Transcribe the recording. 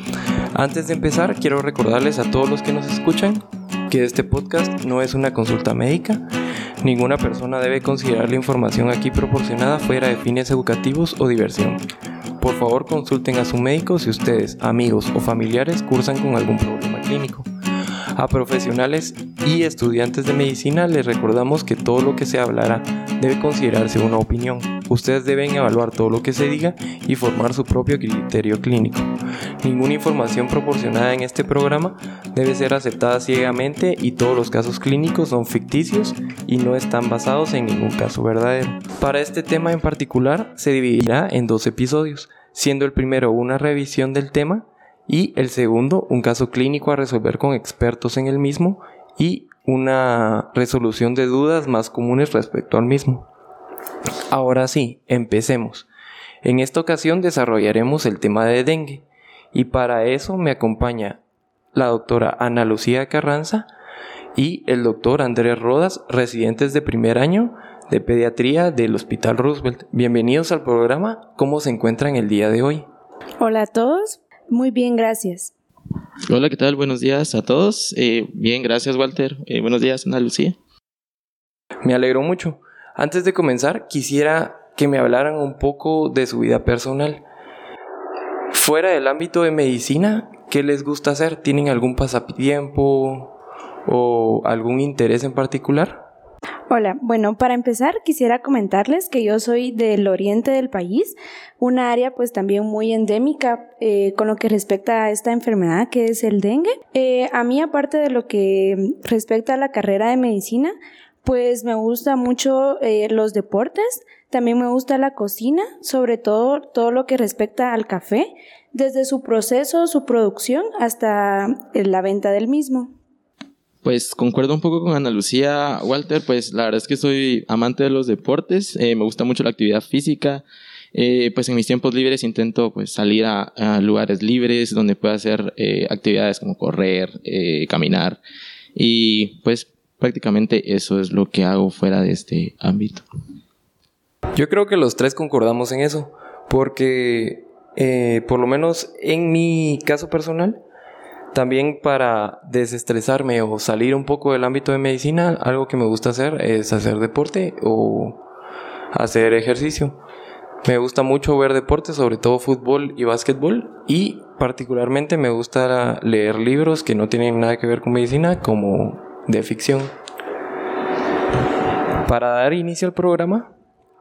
Antes de empezar, quiero recordarles a todos los que nos escuchan que este podcast no es una consulta médica. Ninguna persona debe considerar la información aquí proporcionada fuera de fines educativos o diversión. Por favor, consulten a su médico si ustedes, amigos o familiares cursan con algún problema clínico. A profesionales y estudiantes de medicina les recordamos que todo lo que se hablará debe considerarse una opinión. Ustedes deben evaluar todo lo que se diga y formar su propio criterio clínico. Ninguna información proporcionada en este programa debe ser aceptada ciegamente y todos los casos clínicos son ficticios y no están basados en ningún caso verdadero. Para este tema en particular se dividirá en dos episodios, siendo el primero una revisión del tema y el segundo un caso clínico a resolver con expertos en el mismo y una resolución de dudas más comunes respecto al mismo. Ahora sí, empecemos. En esta ocasión desarrollaremos el tema de dengue y para eso me acompaña la doctora Ana Lucía Carranza y el doctor Andrés Rodas, residentes de primer año de pediatría del Hospital Roosevelt. Bienvenidos al programa. ¿Cómo se encuentran el día de hoy? Hola a todos. Muy bien, gracias. Hola, ¿qué tal? Buenos días a todos. Eh, bien, gracias Walter. Eh, buenos días, Ana Lucía. Me alegro mucho. Antes de comenzar, quisiera que me hablaran un poco de su vida personal. Fuera del ámbito de medicina, ¿qué les gusta hacer? ¿Tienen algún pasatiempo o algún interés en particular? Hola, bueno, para empezar quisiera comentarles que yo soy del oriente del país, una área pues también muy endémica eh, con lo que respecta a esta enfermedad que es el dengue. Eh, a mí aparte de lo que respecta a la carrera de medicina, pues me gusta mucho eh, los deportes, también me gusta la cocina, sobre todo todo lo que respecta al café, desde su proceso, su producción hasta la venta del mismo. Pues concuerdo un poco con Ana Lucía Walter, pues la verdad es que soy amante de los deportes, eh, me gusta mucho la actividad física, eh, pues en mis tiempos libres intento pues salir a, lugares libres donde pueda hacer eh, actividades como correr, caminar y pues prácticamente eso es lo que hago fuera de este ámbito. Yo creo que los tres concordamos en eso, porque por lo menos en mi caso personal, también para desestresarme o salir un poco del ámbito de medicina, algo que me gusta hacer es hacer deporte o hacer ejercicio. Me gusta mucho ver deporte, sobre todo fútbol y básquetbol, y particularmente me gusta leer libros que no tienen nada que ver con medicina, como de ficción. Para dar inicio al programa,